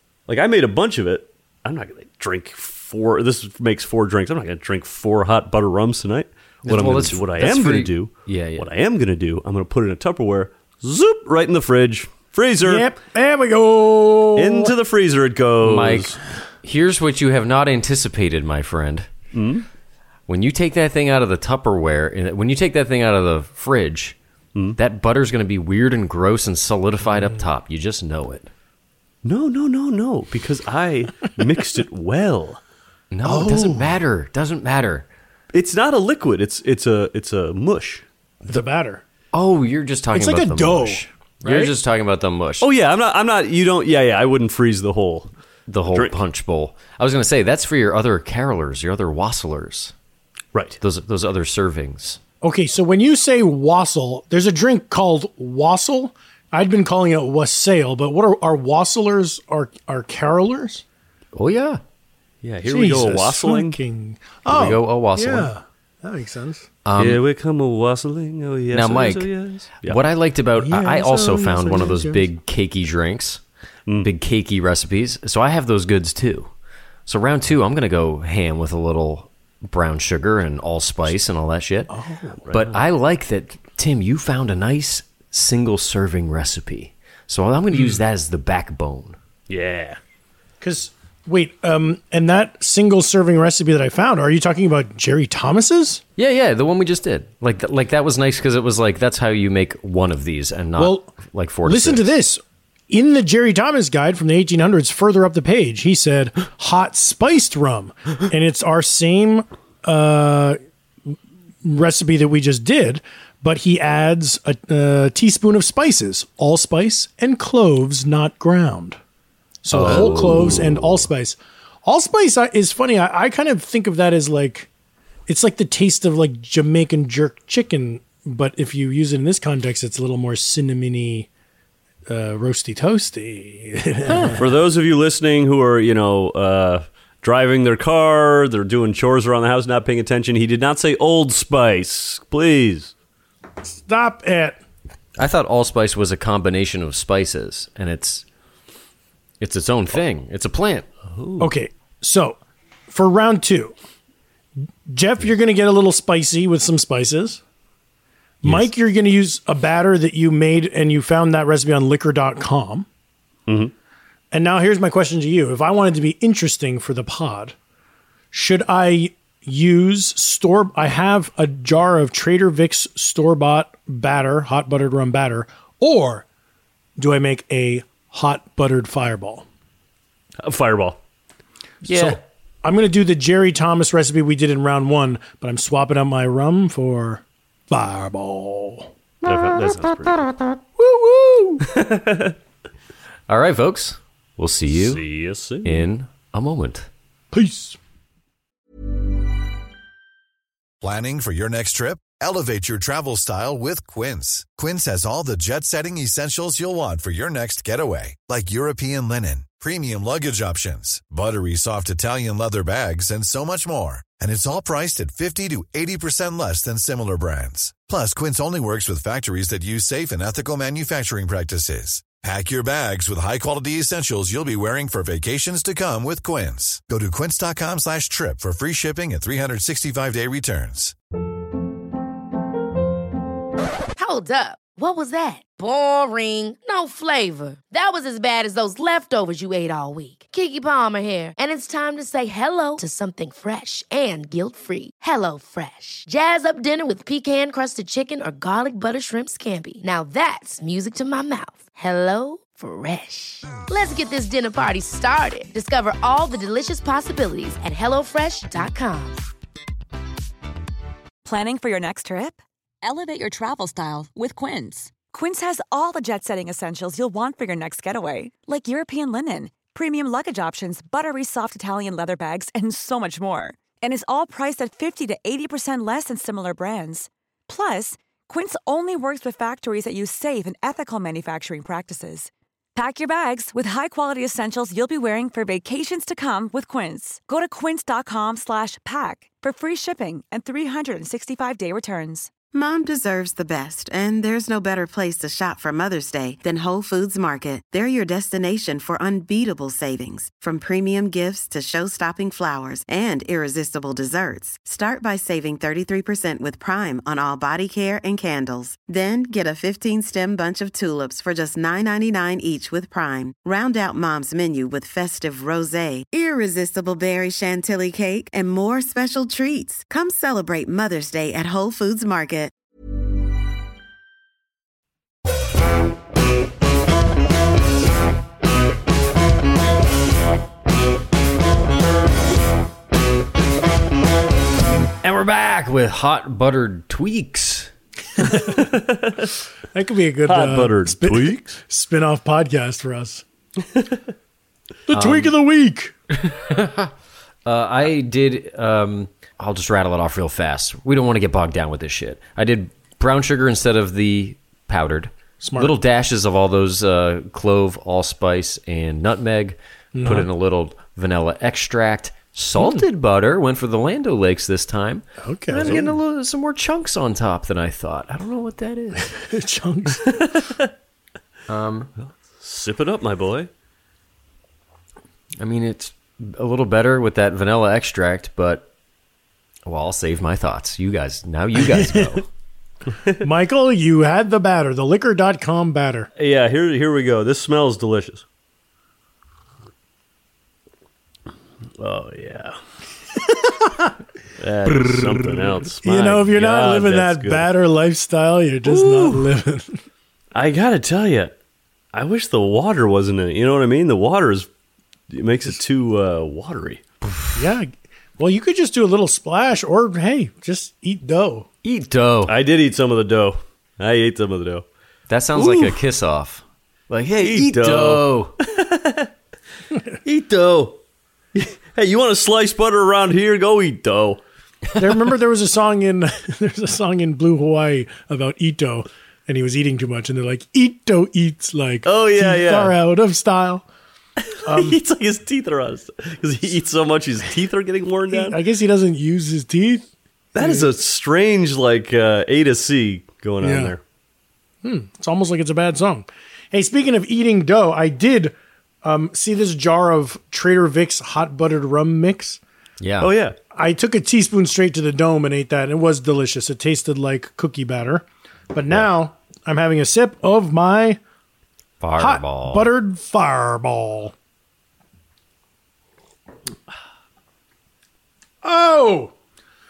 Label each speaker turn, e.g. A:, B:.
A: like, I made a bunch of it. I'm not gonna drink four. This makes four drinks. I'm not gonna drink four hot butter rums tonight. What I'm
B: Well,
A: gonna,
B: that's-
A: do- what I
B: that's
A: am gonna
B: free-
A: do,
B: Yeah, yeah.
A: what I am gonna do, I'm gonna put it in a Tupperware, zoop, right in the fridge, freezer,
C: Yep. There we go.
A: into the freezer it goes.
B: Mike, here's what you have not anticipated, my friend.
C: Hmm?
B: When you take that thing out of the Tupperware, and when you take that thing out of the fridge,
C: Hmm?
B: that butter's going to be weird and gross and solidified up top. You just know it.
A: No, no, no, no, because I mixed it well.
B: No, it
C: Oh.
B: doesn't matter. Doesn't matter.
A: It's not a liquid. It's it's a it's a mush.
C: the batter.
B: Oh, you're just talking
C: It's
B: about
C: like a
B: the
C: dough,
B: mush. You're
C: right?
B: just talking about the mush.
A: Oh yeah, I'm not I'm not you don't yeah, yeah, I wouldn't freeze the whole.
B: the whole
A: drink.
B: punch bowl. I was going to say that's for your other carolers, your other wassailers,
A: Right.
B: those those other servings.
C: Okay, so when you say wassail, there's a drink called wassail. I'd been calling it wassail, but what are, are wassailers? Are are carolers?
B: Oh yeah,
A: Yeah, here we go a
C: Jesus
A: wassailing.
C: fucking-
B: Here
C: Oh,
B: we go a wassailing.
C: yeah, that makes sense.
A: here we come a wassailing. Oh yes.
B: Um, now,
A: oh,
B: Mike,
A: yes, oh, yes. Yeah.
B: what I liked about I I
C: Yes,
B: also
C: oh, yes,
B: found
C: oh,
B: one of
C: yes,
B: those
C: yes.
B: big cakey drinks, big cakey recipes. So I have those goods too. So round two, I'm gonna go ham with a little brown sugar and allspice and all that shit. but I like that Tim. You found a nice single serving recipe. So I'm going to use that as the backbone.
A: Yeah.
C: Because wait, um, and that single serving recipe that I found, are you talking about Jerry Thomas's?
B: Yeah, yeah, the one we just did. Like, th- like that was nice because it was like that's how you make one of these and not
C: Well,
B: like four.
C: Listen to
B: six.
C: this. In the Jerry Thomas guide from the 1800s, further up the page, he said hot spiced rum, and it's our same uh, recipe that we just did, but he adds a, a teaspoon of spices, allspice and cloves not ground. So whole cloves and allspice. Allspice I- is funny. I, I kind of think of that as like, it's like the taste of like Jamaican jerk chicken, but if you use it in this context, it's a little more cinnamony, uh, roasty toasty.
A: For those of you listening who are, you know, uh, driving their car, they're doing chores around the house, not paying attention, he did not say Old Spice. Please.
C: Stop it.
B: I thought allspice was a combination of spices, and it's it's its own thing. It's a plant.
C: Okay, so for round two, Jeff, you're going to get a little spicy with some spices. Mike, you're going to use a batter that you made and you found that recipe on liquor.com. Mm-hmm. And now here's my question to you. If I wanted to be interesting for the pod, should I use store? I have a jar of Trader Vic's store bought batter, hot buttered rum batter, or do I make a hot buttered fireball?
A: Uh, Fireball.
C: So I'm going to do the Jerry Thomas recipe we did in round one, but I'm swapping out my rum for fireball.
A: That, that sounds pretty good.
B: All right, folks. We'll see you
A: See you soon.
B: in a moment.
C: Peace.
D: Planning for your next trip? Elevate your travel style with Quince. Quince has all the jet setting essentials you'll want for your next getaway, like European linen, premium luggage options, buttery soft Italian leather bags, and so much more. And it's all priced at 50 to 80% less than similar brands. Plus, Quince only works with factories that use safe and ethical manufacturing practices. Pack your bags with high-quality essentials you'll be wearing for vacations to come with Quince. Go to quince.com slash trip for free shipping and 365-day returns.
E: Hold up. What was that? Boring. No flavor. That was as bad as those leftovers you ate all week. Kiki Palmer here, and it's time to say hello to something fresh and guilt-free. Hello Fresh. Jazz up dinner with pecan-crusted chicken or garlic butter shrimp scampi. Now that's music to my mouth. Hello Fresh. Let's get this dinner party started. Discover all the delicious possibilities at hellofresh.com.
F: Planning for your next trip? Elevate your travel style with Quince. Quince has all the jet setting essentials you'll want for your next getaway, like European linen, premium luggage options, buttery soft Italian leather bags, and so much more. And is all priced at 50 to 80% less than similar brands. Plus, Quince only works with factories that use safe and ethical manufacturing practices. Pack your bags with high-quality essentials you'll be wearing for vacations to come with Quince. Go to quince.com slash pack for free shipping and 365-day returns.
G: Mom deserves the best, and there's no better place to shop for Mother's Day than Whole Foods Market. They're your destination for unbeatable savings, from premium gifts to show-stopping flowers and irresistible desserts. Start by saving 33% with Prime on all body care and candles. Then get a 15-stem bunch of tulips for just $9.99 each with Prime. Round out Mom's menu with festive rosé, irresistible berry chantilly cake, and more special treats. Come celebrate Mother's Day at Whole Foods Market.
B: And we're back with hot buttered tweaks.
C: That could be a good
A: Hot
C: uh,
A: buttered
C: spin-
A: tweaks.
C: spin-off podcast for us. the tweak of the week.
B: Uh, I did. Um, I'll just rattle it off real fast. We don't want to get bogged down with this shit. I did brown sugar instead of the powdered.
C: Smart.
B: Little dashes of all those uh, clove, allspice, and nutmeg.
C: Mm-hmm.
B: Put in a little vanilla extract. Salted butter went for the Lando Lakes this time.
C: Hmm. Okay.
B: And I'm getting a little, some more chunks on top than I thought. I don't know what that is.
C: Chunks.
A: Sip it up, my boy.
B: I mean, it's a little better with that vanilla extract, but well, I'll save my thoughts. You guys, now you guys go.
C: Michael, you had the batter, the liquor.com batter.
A: Yeah, here, here we go. This smells delicious. Oh, yeah. That is something else.
C: you
A: My
C: know, if you're
A: God,
C: not living
A: that's
C: that
A: good.
C: batter lifestyle, you're just not living.
A: I gotta tell you, I wish the water wasn't in it. You know what I mean? The water is it makes it too uh, watery.
C: yeah. Well, you could just do a little splash or, hey, just eat dough.
B: Eat dough.
A: I did eat some of the dough. I ate some of the dough.
B: That sounds like a kiss off. Like, hey,
A: Eat
B: eat, dough.
A: Eat dough. hey, you want to slice butter around here? Go eat dough.
C: There, remember there was a song in there's a song in Blue Hawaii about Ito, and he was eating too much, and they're like Ito eats like
A: Oh, yeah,
C: teeth
A: yeah.
C: are out of style. Um,
A: he eats like his teeth are on because he eats so much his teeth are getting worn down.
C: I guess he doesn't use his teeth.
A: That is a strange like uh, A to C going
C: Yeah.
A: on there.
C: It's almost like it's a bad song. Hey, speaking of eating dough, I did um, see this jar of Trader Vic's hot buttered rum mix.
B: Yeah.
A: Oh yeah,
C: I took a teaspoon straight to the dome and ate that, and it was delicious. It tasted like cookie batter. But now I'm having a sip of my hot
B: Fireball.
C: buttered fireball. Oh,